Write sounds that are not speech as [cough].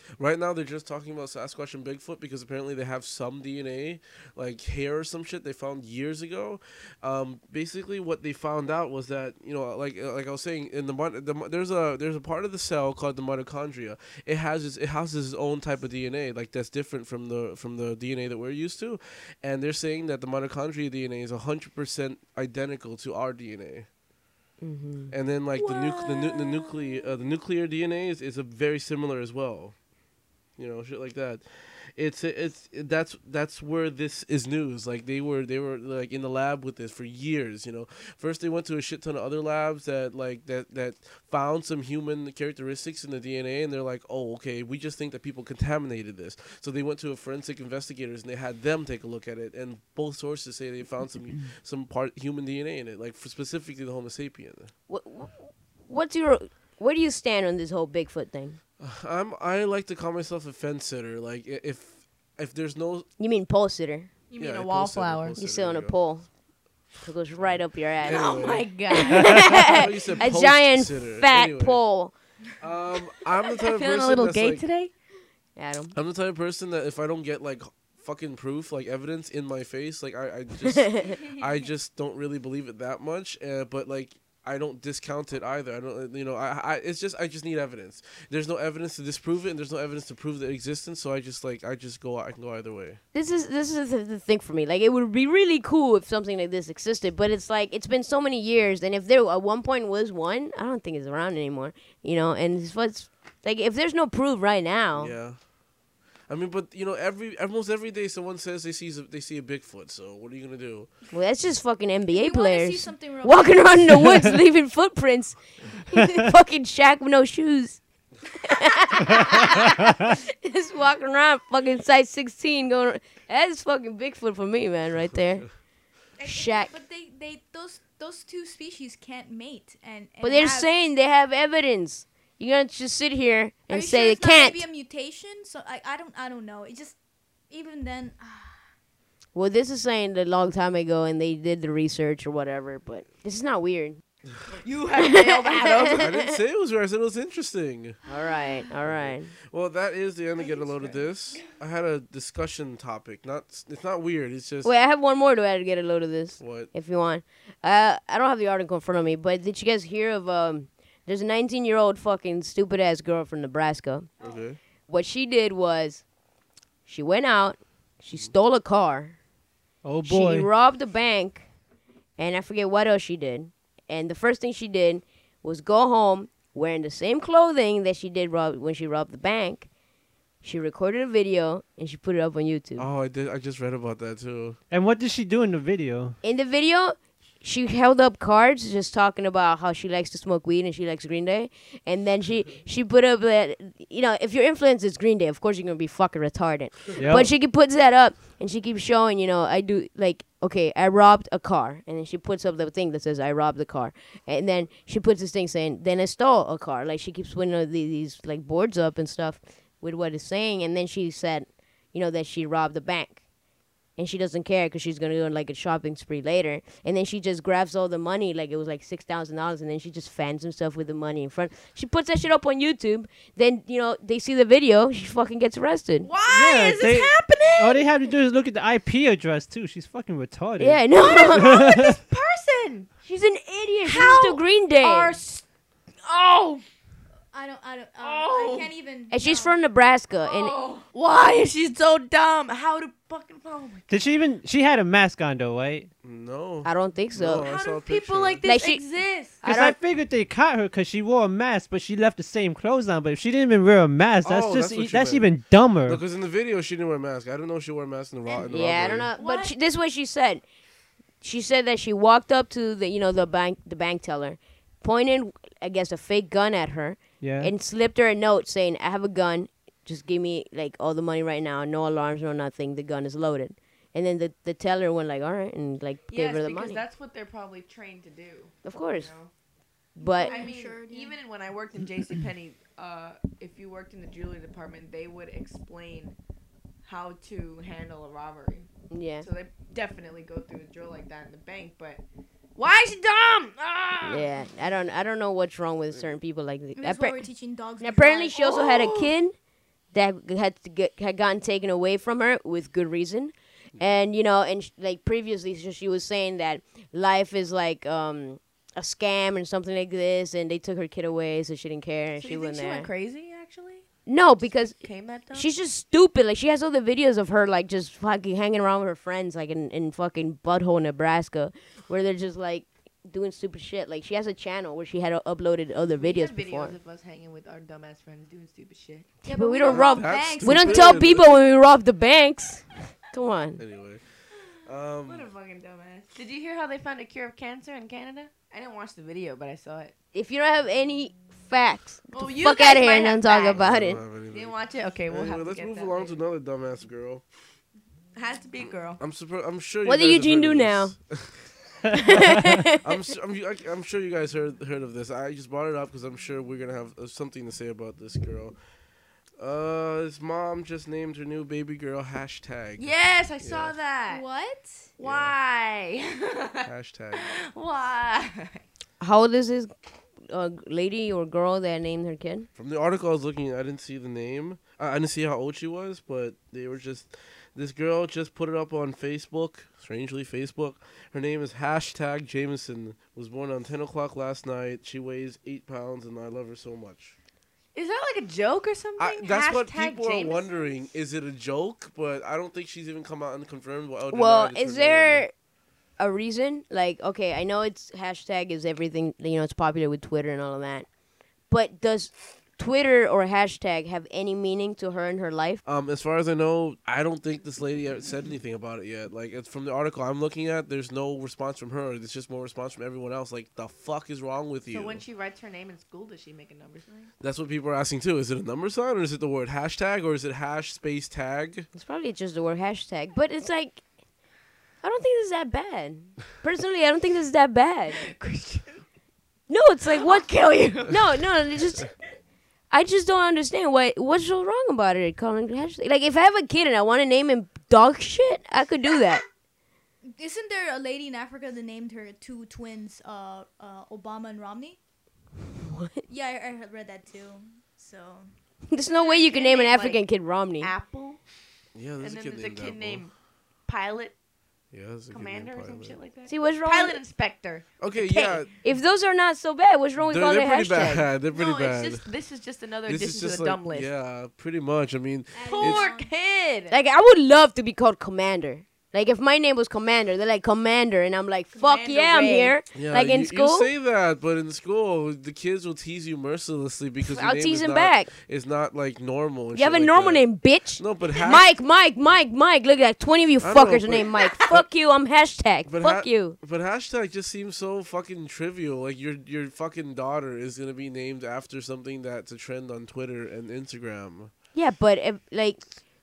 right now, they're just talking about Sasquatch and Bigfoot because apparently they have some DNA, like hair or some shit they found years ago. Um, basically, what they found out was that you know, like like I was saying, in the, mit- the mi- there's a there's a part of the cell called the mitochondria. It has its, it houses its own type of DNA, like that's different from the from the DNA that we're used to, and they're saying that the mitochondria DNA is hundred percent identical to our DNA. and then like the nuc- the, nu- the nuclear uh, the nuclear DNA is, is a very similar as well, you know, shit like that. It's it's that's that's where this is news. Like they were they were like in the lab with this for years. You know, first they went to a shit ton of other labs that like that that found some human characteristics in the DNA, and they're like, oh okay, we just think that people contaminated this. So they went to a forensic investigators and they had them take a look at it, and both sources say they found some some part human DNA in it, like for specifically the Homo sapien. What, what's your, where do you stand on this whole Bigfoot thing? I'm I like to call myself a fence sitter. Like i- if if there's no You mean pole sitter? You mean yeah, a post-sitter, wallflower? post-sitter, You sit on there a you go. pole. It goes right up your ass. Anyway. [laughs] [laughs] Oh my god. I thought you said a giant post-sitter. fat Anyway, pole. Um, I'm the type Feeling of person a little that's [laughs] gay like, today? Adam. I'm the type of person that if I don't get like fucking proof, like evidence in my face, like I, I just I just don't really believe it that much. Uh, but like I don't discount it either. I don't, you know, I, I it's just I just need evidence. There's no evidence to disprove it, and there's no evidence to prove the existence. So I just like I just go I can go either way. This is this is the, the thing for me. Like it would be really cool if something like this existed, but it's like it's been so many years, and if there at one point was one, I don't think it's around anymore. You know, and it's what's like if there's no proof right now. Yeah. I mean, but you know, every almost every day someone says they sees a, they see a Bigfoot. So what are you gonna do? Well, that's just fucking You NBA wanna see players something real walking around in the [laughs] woods, leaving footprints. [laughs] fucking Shaq with no [laughs] shoes. [laughs] just walking around, fucking size sixteen, going. That's fucking Bigfoot for me, man, right there. I think- Shaq. But they, they those those two species can't mate and. and But they're have- saying they have evidence. You're gonna just sit here Are and you say sure they it's not can't. Maybe a mutation. So I, I don't I don't know. It just even then. Well, this is saying a long time ago, and they did the research or whatever. But this is not [laughs] weird. You have [laughs] nailed Adam. I didn't say it was weird. I said it was interesting. All right, all right. Well, that is the end of get a load of this. I had a discussion topic. Not it's not weird. It's just Wait, I have one more to add to get a load of this, what if you want. Uh, I don't have the article in front of me, but did you guys hear of um? There's a 19 year old fucking stupid ass girl from Nebraska. okay. What she did was, she went out, she stole a car. Oh She boy. robbed a bank, and I forget what else she did. And the first thing she did, was go home wearing the same clothing that she did rob- when she robbed the bank. She recorded a video and she put it up on YouTube. Oh, I did. I just read about that too. And what did she do in the video? In the video, she held up cards just talking about how she likes to smoke weed and she likes Green Day. And then she she put up that you know, if your influence is Green Day, of course you're gonna be fucking retarded. Yep. But she keep- puts that up and she keeps showing, you know, I do like okay, I robbed a car, and then she puts up the thing that says I robbed the car, and then she puts this thing saying then I stole a car. Like she keeps putting all the- these like boards up and stuff with what it's saying, and then she said, you know, that she robbed a bank. And she doesn't care because she's gonna go on like a shopping spree later. And then she just grabs all the money, like it was like six thousand dollars, and then she just fans herself with the money in front. She puts that shit up on YouTube. Then you know they see the video. She fucking gets arrested. Why Yeah, is they- this happening? [laughs] All Oh, they have to do is look at the IP address too. She's fucking retarded. Yeah, [laughs] I know. [laughs] Person, She's an idiot. How she's to Green Day. are s- oh, I don't. I don't. Um, Oh. I can't even. and she's no. from Nebraska. And oh, why is she so dumb? How do fucking oh my Did she even? She had a mask on though, right? No. I don't think so. No. I How saw a do picture. people like this Like, she- exist? I Because I, don't. figured they caught her because she wore a mask, but she left the same clothes on. But if she didn't even wear a mask, that's Oh, just that's what e- she that's meant. even dumber. No, because in the video she didn't wear a mask. I don't know if she wore a mask in the, ro- in the yeah, I don't robbery. know. But What? she, this is what she said. She said that she walked up to the you know the bank the bank teller, pointed I guess a fake gun at her, yeah. and slipped her a note saying, "I have a gun. Just give me like all the money right now. No alarms, no nothing. The gun is loaded." And then the, the teller went like, "All right," and like gave Yes, her the because money. that's what they're probably trained to do. Of You course, know? but I I'm mean, sure, yeah. even when I worked in J.C. Penney, uh, if you worked in the jewelry department, they would explain how to handle a robbery. yeah, So they definitely go through a drill like that in the bank. But why is she dumb? Ah! yeah. I don't I don't know what's wrong with certain people like Maybe that. That's why we're teaching dogs. And to apparently, drive. she also had a Oh. kid that had to get, had gotten taken away from her with good reason, and you know, and sh- like previously, so she was saying that life is like um a scam and something like this, and they took her kid away, so she didn't care, and So she you went think she there. went crazy? Actually, no, because came that dumb. she's just stupid. Like she has all the videos of her like just fucking hanging around with her friends, like in in fucking butthole Nebraska, where they're just like doing stupid shit. Like she has a channel where she had uh, uploaded other We videos have before. of us hanging with our dumbass friends doing stupid shit. Yeah, but we don't rob That's banks. We don't Stupid. tell people when we rob the banks. Come on. Anyway. What a Mm. Um, fucking dumbass. Did you hear how they found a cure of cancer in Canada? I didn't watch the video, but I saw it. [laughs] If you don't have any [laughs] facts, get Well, the you fuck guys out of here might and have don't talk facts. I about don't it. have You anything. didn't watch it? Okay, we'll Anyway, have to let's get move that along to later. another dumbass girl. Has to be a girl. I'm super. I'm sure. What you did guys have Eugene heard do of this. I'm, s- I'm, I, am i am sure you guys heard heard of this. I just brought it up because I'm sure we're gonna have uh, something to say about this girl. Uh, his mom just named her new baby girl hashtag. Yes, I saw that. What? Why? [laughs] Hashtag. Why? How old is this uh, lady or girl that named her kid? From the article I was looking, at, I didn't see the name. I, I didn't see how old she was, but they were just. This girl just put it up on Facebook. Strangely, Facebook. Her name is hashtag Jameson. Was born on 10 o'clock last night. She weighs eight pounds, and I love her so much. Is that like a joke or something? I, that's what Hashtag people Jameson? are wondering. Is it a joke? But I don't think she's even come out and confirmed. Well, Well, is there a reason? Like, okay, I know it's hashtag is everything, you know, it's popular with Twitter and all of that. But does Twitter or hashtag have any meaning to her in her life? Um, as far as I know, I don't think this lady ever said anything about it yet. Like, it's from the article I'm looking at, there's no response from her. It's just more response from everyone else. Like, the fuck is wrong with you? So when she writes her name in school, does she make a number sign? That's what people are asking too. Is it a number sign, or is it the word hashtag, or is it hash space tag? It's probably just the word hashtag, but it's like, I don't think this is that bad. Personally, I don't think this is that [laughs] bad. Christian. No, it's like what kill you? [laughs] No, no, it's just I just don't understand why what's so wrong about it. Calling it hashtag like if I have a kid and I want to name him dog shit, I could do that. [laughs] Isn't there a lady in Africa that named her two twins, uh, uh, Obama and Romney? What? Yeah, I, I had read that too. So There's no way you can name Can't an name, African like, kid Romney. Apple. Yeah, and there's a then kid there's a named kid Apple. named Pilot yeah, there's a Commander kid or named some Pilot. shit like that. See what's wrong? Pilot with- Inspector. Okay, Okay, yeah, If those are not so bad, what's wrong with they're, calling they're it pretty hashtag? bad. They're pretty no, bad. it's just this is just another this addition is just to the like dumb list. yeah, pretty much. I mean, Poor Addison. kid. Like I would love to be called Commander. Like if my name was Commander, they're like Commander, and I'm like, fuck Commander yeah, I'm Ray. here. Yeah, like in you, school, You say that, but in school, the kids will tease you mercilessly because your I'll name tease is them not, back. It's not like normal. and you have a shit like normal that. name, bitch. No, but half, Mike, Mike, Mike, Mike. Look at that. Twenty of you I know, fuckers are but- [laughs] named Mike. Fuck you. I'm hashtag. But Fuck ha- you. But hashtag just seems so fucking trivial. Like your your fucking daughter is gonna be named after something that's a trend on Twitter and Instagram. Yeah, but if, like